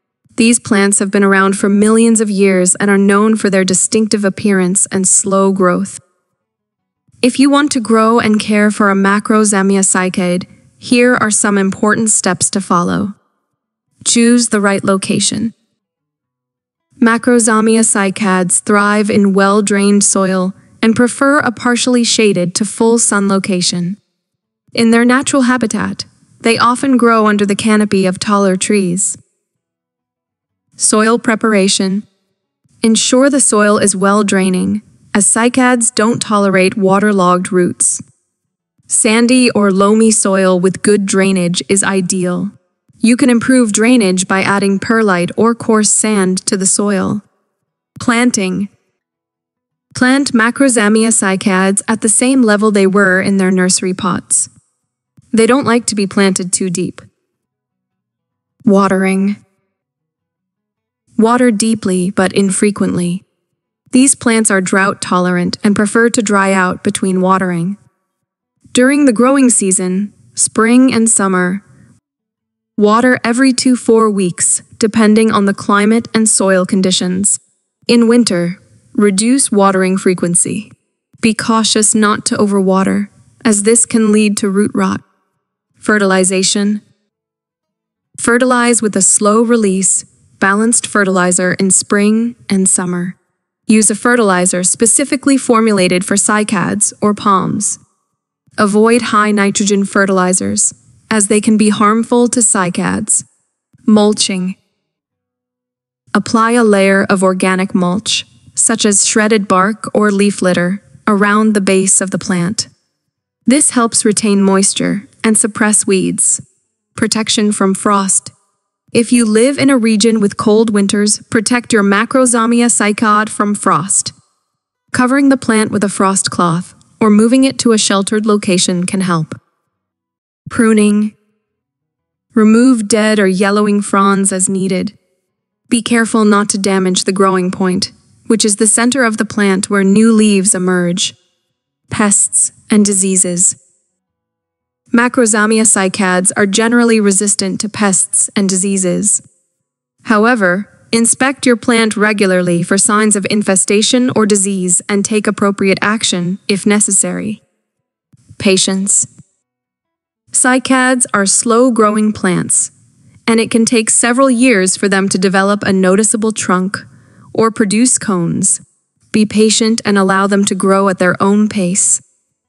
These plants have been around for millions of years and are known for their distinctive appearance and slow growth. If you want to grow and care for a Macrozamia cycad, here are some important steps to follow. Choose the right location. Macrozamia cycads thrive in well-drained soil and prefer a partially shaded to full sun location. In their natural habitat, they often grow under the canopy of taller trees. Soil preparation. Ensure the soil is well draining, as cycads don't tolerate waterlogged roots. Sandy or loamy soil with good drainage is ideal. You can improve drainage by adding perlite or coarse sand to the soil. Planting. Plant Macrozamia cycads at the same level they were in their nursery pots. They don't like to be planted too deep. Watering. Water deeply but infrequently. These plants are drought tolerant and prefer to dry out between watering. During the growing season, spring and summer, water every 2-4 weeks, depending on the climate and soil conditions. In winter, reduce watering frequency. Be cautious not to overwater, as this can lead to root rot. Fertilization. Fertilize with a slow release, balanced fertilizer in spring and summer. Use a fertilizer specifically formulated for cycads or palms. Avoid high nitrogen fertilizers, as they can be harmful to cycads. Mulching. Apply a layer of organic mulch, such as shredded bark or leaf litter, around the base of the plant. This helps retain moisture and suppress weeds. Protection from frost. If you live in a region with cold winters, protect your Macrozamia cycad from frost. Covering the plant with a frost cloth or moving it to a sheltered location can help. Pruning. Remove dead or yellowing fronds as needed. Be careful not to damage the growing point, which is the center of the plant where new leaves emerge. Pests and diseases. Macrozamia cycads are generally resistant to pests and diseases. However, inspect your plant regularly for signs of infestation or disease and take appropriate action if necessary. Patience. Cycads are slow-growing plants, and it can take several years for them to develop a noticeable trunk or produce cones. Be patient and allow them to grow at their own pace.